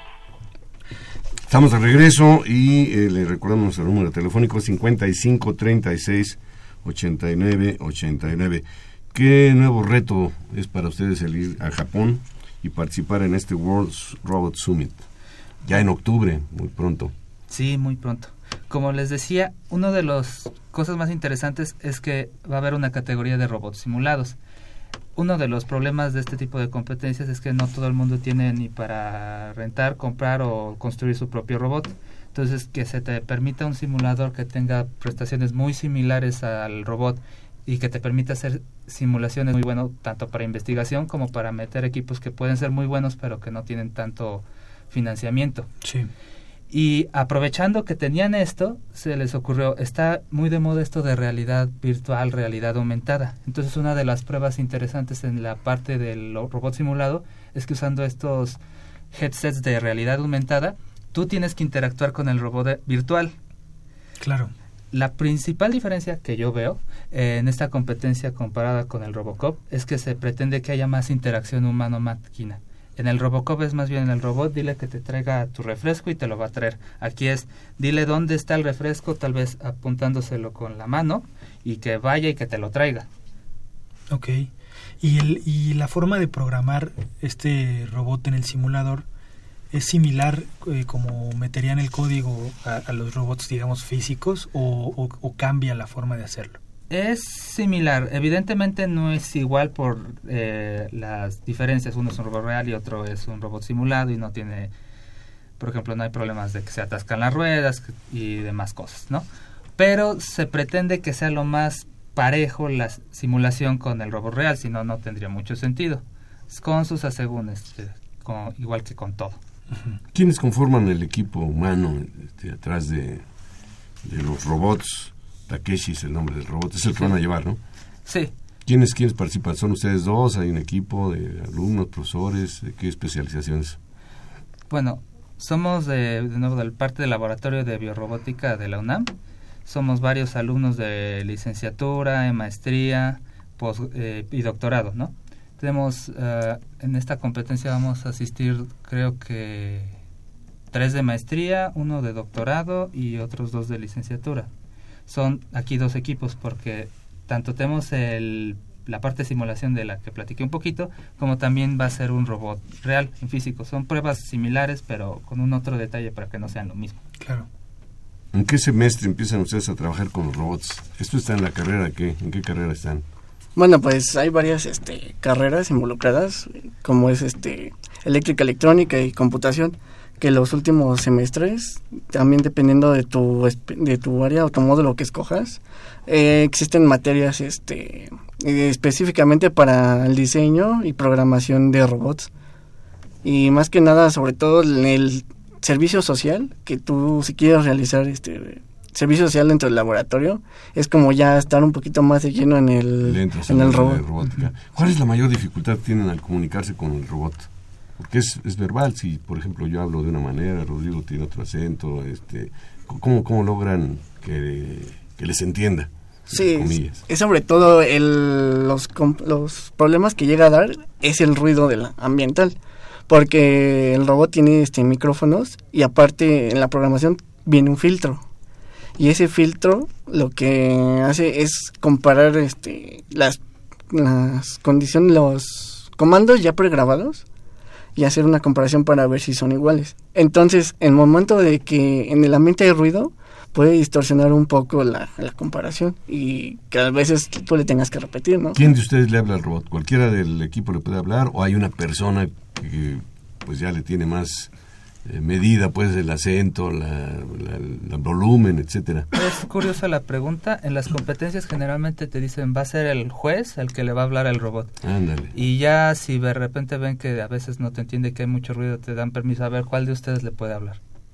Estamos de regreso y eh, le recordamos el número telefónico 55 36 89 89. ¿Qué nuevo reto es para ustedes el ir a Japón y participar en este World Robot Summit? Ya en octubre, muy pronto. Sí, muy pronto. Como les decía, una de las cosas más interesantes es que va a haber una categoría de robots simulados. Uno de los problemas de este tipo de competencias es que no todo el mundo tiene ni para rentar, comprar o construir su propio robot. Entonces, que se te permita un simulador que tenga prestaciones muy similares al robot y que te permite hacer simulaciones muy bueno tanto para investigación como para meter equipos que pueden ser muy buenos pero que no tienen tanto financiamiento. Sí. Y aprovechando que tenían esto, se les ocurrió, está muy de moda esto de realidad virtual, realidad aumentada. Entonces una de las pruebas interesantes en la parte del robot simulado es que usando estos headsets de realidad aumentada, tú tienes que interactuar con el robot virtual. Claro. La principal diferencia que yo veo eh, en esta competencia comparada con el Robocop es que se pretende que haya más interacción humano-máquina. En el Robocop es más bien en el robot, dile que te traiga tu refresco y te lo va a traer. Aquí es, dile dónde está el refresco, tal vez apuntándoselo con la mano y que vaya y que te lo traiga. Ok. ¿Y, el, y la forma de programar este robot en el simulador es similar eh, como meterían el código a, los robots, digamos, físicos o, cambia la forma de hacerlo? Es similar, evidentemente no es igual por eh, las diferencias, uno es un robot real y otro es un robot simulado y no tiene, por ejemplo, no hay problemas de que se atascan las ruedas y demás cosas, ¿no? Pero se pretende que sea lo más parejo la simulación con el robot real, si no, no tendría mucho sentido, con sus asegúnes, este, igual que con todo. ¿Quiénes conforman el equipo humano este, atrás de, de los robots? Takeshi es el nombre del robot, es el que van a llevar, ¿no? Sí. ¿Quiénes, ¿Quiénes participan? ¿Son ustedes dos? ¿Hay un equipo de alumnos, profesores? ¿De qué especializaciones? Bueno, somos de, de nuevo del parte del laboratorio de biorrobótica de la UNAM. Somos varios alumnos de licenciatura, de maestría post, eh, y doctorado, ¿no? Tenemos, uh, en esta competencia vamos a asistir, creo que tres de maestría, uno de doctorado y otros dos de licenciatura son aquí dos equipos porque tanto tenemos el, la parte de simulación de la que platiqué un poquito, como también va a ser un robot real, en físico. Son pruebas similares, pero con un otro detalle para que no sean lo mismo. Claro. ¿En qué semestre empiezan ustedes a trabajar con los robots? ¿Esto está en la carrera qué? ¿En qué carrera están? Bueno, pues hay varias este, carreras involucradas, como es este eléctrica electrónica y computación que los últimos semestres, también dependiendo de tu, de tu área o tu módulo que escojas, eh, existen materias este, específicamente para el diseño y programación de robots. Y más que nada, sobre todo en el servicio social, que tú si quieres realizar este servicio social dentro del laboratorio, es como ya estar un poquito más de lleno en el, en el robot. ¿Cuál es la mayor dificultad que tienen al comunicarse con el robot? porque es, es verbal, si por ejemplo yo hablo de una manera, Rodrigo tiene otro acento, este, ¿cómo, cómo logran que, les entienda? Sí, es, sobre todo el, los, los problemas que llega a dar es el ruido del ambiental, porque el robot tiene este micrófonos y aparte en la programación viene un filtro y ese filtro lo que hace es comparar este las las condiciones los comandos ya pregrabados y hacer una comparación para ver si son iguales. Entonces, en el momento de que en el ambiente hay ruido, puede distorsionar un poco la, comparación y que a veces tú le tengas que repetir, ¿no? ¿Quién de ustedes le habla al robot? ¿Cualquiera del equipo le puede hablar o hay una persona que pues ya le tiene más eh, medida pues el acento, la, volumen, etcétera. Es curiosa la pregunta. En las competencias generalmente te dicen va a ser el juez el que le va a hablar al robot. Ándale. Y ya si de repente ven que a veces no te entiende que hay mucho ruido, te dan permiso a ver cuál de ustedes le puede hablar.